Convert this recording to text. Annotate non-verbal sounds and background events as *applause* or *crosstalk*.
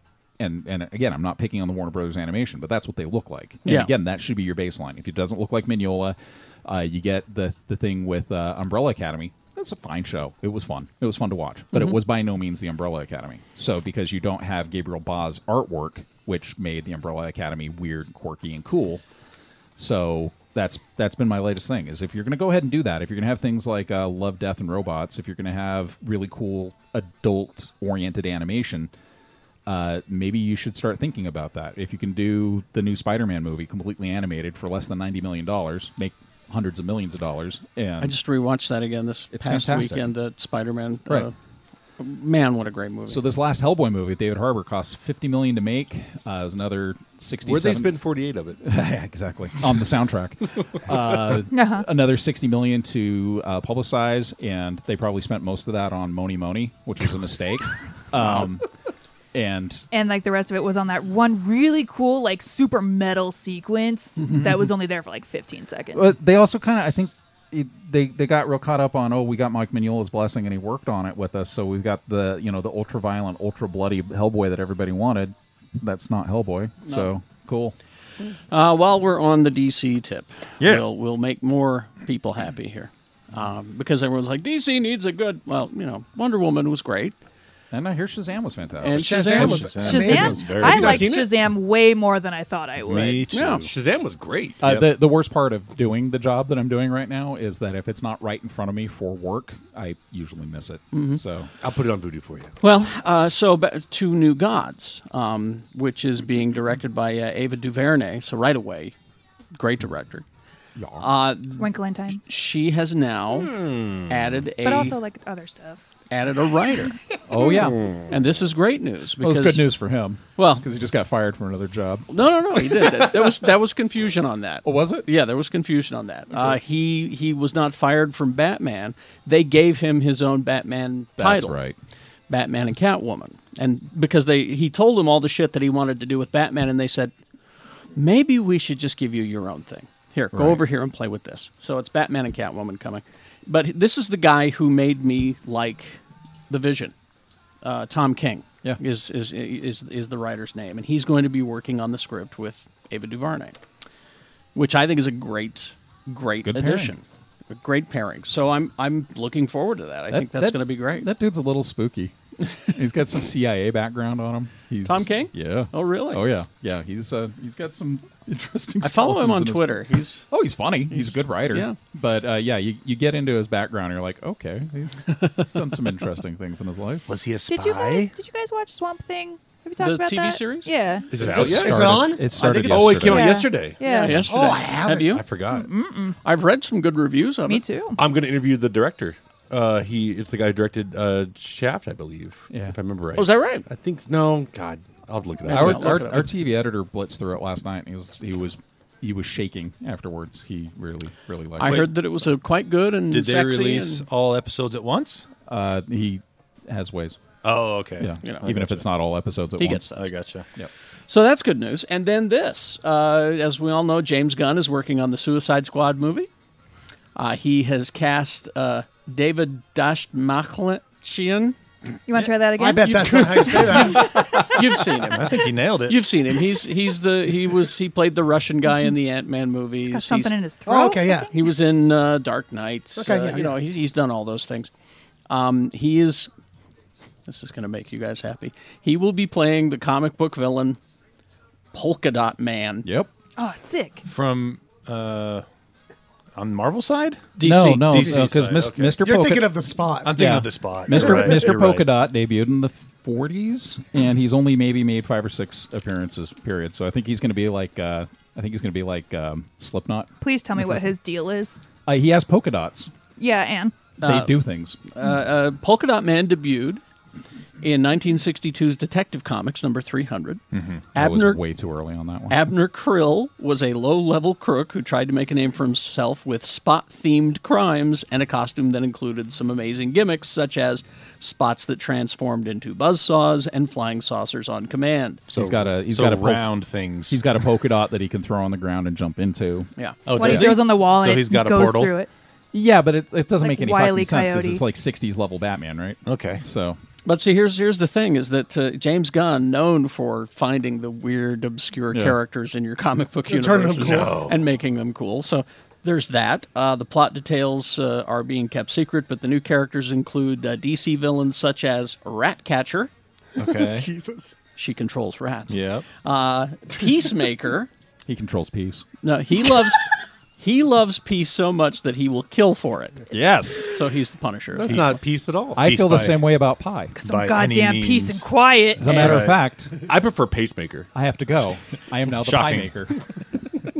And, and again, I'm not picking on the Warner Brothers animation, but that's what they look like. And Yeah. again, that should be your baseline. If it doesn't look like Mignola, uh, you get the the thing with uh, Umbrella Academy. That's a fine show. It was fun. It was fun to watch, but it was by no means the Umbrella Academy. So because you don't have Gabriel Ba's artwork, which made the Umbrella Academy weird, quirky, and cool. So that's that's been my latest thing is if you're going to go ahead and do that, if you're going to have things like uh, Love, Death, and Robots, if you're going to have really cool adult-oriented animation, uh, maybe you should start thinking about that. If you can do the new Spider-Man movie completely animated for less than ninety million dollars, make hundreds of millions of dollars, and I just rewatched that again this It's past fantastic. weekend at Spider Man. Right. man, what a great movie. so this last Hellboy movie, David Harbour, cost fifty million to make. Uh, it was another sixty. Where'd they spend 48 of it? *laughs* yeah, exactly on the soundtrack. *laughs* Uh, *laughs* Uh-huh. Another sixty million to uh, publicize, and they probably spent most of that on Moni Moni, which was a mistake. *laughs* um, and and like the rest of it was on that one really cool like super metal sequence Mm-hmm, that was only there for like 15 seconds. Well, they also kind of, I think, it, they they got real caught up on. Oh, we got Mike Mignola's blessing, and he worked on it with us. So we've got the you know the ultra violent, ultra bloody Hellboy that everybody wanted. That's not Hellboy. So cool. Uh, while we're on the DC tip, Yeah. we'll, we'll make more people happy here. Um, because everyone's like, DC needs a good. Well, you know, Wonder Woman was great. And I hear Shazam was fantastic. And Shazam, Shazam was. was Shazam. Shazam's very I good. liked Have you guys Shazam way more than I thought I would. Me too. Yeah. Shazam was great. Uh, the, the worst part of doing the job that I'm doing right now is that if it's not right in front of me for work, I usually miss it. Mm-hmm. So I'll put it on voodoo for you. Well, uh, so ba- Two New Gods, um, which is being directed by uh, Ava DuVernay. So, right away, great director. yeah. Uh, Wrinkle in Time. she has now Hmm. added a But also like other stuff. added a *laughs* writer, oh yeah, and this is great news. well, Because Oh, it's good news for him. Well- because he just got fired from another job. No, no, no. He did. That, that was that was confusion on that. *laughs* Oh, was it? Yeah, there was confusion on that. Uh, he he was not fired from Batman. They gave him his own Batman That's title. right. Batman and Catwoman, and because they he told him all the shit that he wanted to do with Batman, and they said maybe we should just give you your own thing. Here, go Right. over here and play with this. So it's Batman and Catwoman coming. But this is the guy who made me like the Vision. Uh, Tom King Yeah. is, is is is the writer's name, and he's going to be working on the script with Ava DuVernay, which I think is a great, great good addition, a great pairing. So I'm I'm looking forward to that. I think that's That- going to be great. That dude's a little spooky. he's got some CIA background on him. He's Tom King? Yeah. Oh, really? Oh yeah. Yeah. He's uh, he's got some *laughs* interesting. I follow him skeletons on in his- *laughs* Twitter. He's Oh, he's funny. He's, a good writer. yeah. But uh, yeah, you, you get into his background, and you're like, okay, he's, he's done some interesting things in his life. Was he a Did you guys, did you guys watch Swamp Thing? Have you talked The about TV that? series? Yeah. Is it It out yet? Is it on? It started. it's- Oh, it came out Yeah. yesterday. Yeah. yesterday. Oh, I have haven't. you? I forgot. I've read some good reviews of Me it. too. I'm going to interview the director. Uh, he is the guy who directed uh, Shaft, I believe. Yeah. If I remember right. Oh, is that right? I think no. God, I'll have to look it up. Our, Look our, it up. our TV editor blitzed through it last night, and he was he was he was shaking afterwards. He really really liked. I it. heard that it was uh quite good and Did they sexy release and- all episodes at once? uh, he has ways. Oh, okay. Yeah, You know, I even if it's not all episodes at he gets once. that. gotcha. So that's good news. And then this, uh, as we all know, James Gunn is working on the Suicide Squad movie. Uh, he has cast uh, David *laughs* Dashmachian. You want to try that again? I bet that's not how you say *laughs* that. You've seen him. I think he nailed it. You've seen him. He's he's the he was he played the Russian guy in the Ant Man movies. He's got something He's- in his throat. Oh, okay, yeah. He was in uh, Dark Knights. Okay, uh, yeah, you know, yeah. he's, he's done all those things. Um, he is. This is going to make you guys happy. He will be playing the comic book villain, Polka Dot Man. Yep. Oh, sick. From uh, on Marvel side, DC. No, no, DC because side, okay. Mr. You're Polka- thinking of the spot. I'm thinking of the spot. Mr. You're right, Mr. you're right. Polka Dot debuted in the 40s, and he's only maybe made five or six appearances. Period. So I think he's going to be like uh, I think he's going to be like um, Slipknot. Please tell me what his deal is. Uh, he has polka dots. Yeah, Anne. They do things. Uh, Polka Dot Man debuted in 1962's Detective Comics number 300. I was Abner way too early on that one. Abner Krill was a low-level crook who tried to make a name for himself with spot-themed crimes and a costume that included some amazing gimmicks such as spots that transformed into buzzsaws and flying saucers on command. he's got a he's so got a pol- round things. he's got a polka dot that he can throw on the ground and jump into. Yeah. Oh, what he does he? throws on the wall So and he's it got a goes portal? through it. Yeah, but it, it doesn't Like make any Wile E. fucking sense because Coyote. it's like 60s level Batman, right? Okay. So But see, here's here's the thing: is that uh, James Gunn, known for finding the weird, obscure Yeah. characters in your comic book And turning them universes cool. and making them cool. So there's that. Uh, the plot details uh, are being kept secret, but the new characters include uh, DC villains such as Ratcatcher. *laughs* Okay. Jesus. She controls rats. *laughs* yeah. Uh, Peacemaker. he controls peace. no, he loves he loves peace so much that he will kill for it. Yes, So he's the Punisher. That's not peace at all. I, I Peace feel the by- same way about pie. Some any goddamn means. peace and quiet. As a matter of Right. fact, prefer pacemaker. I have to go. I am now the pie Shocking. maker.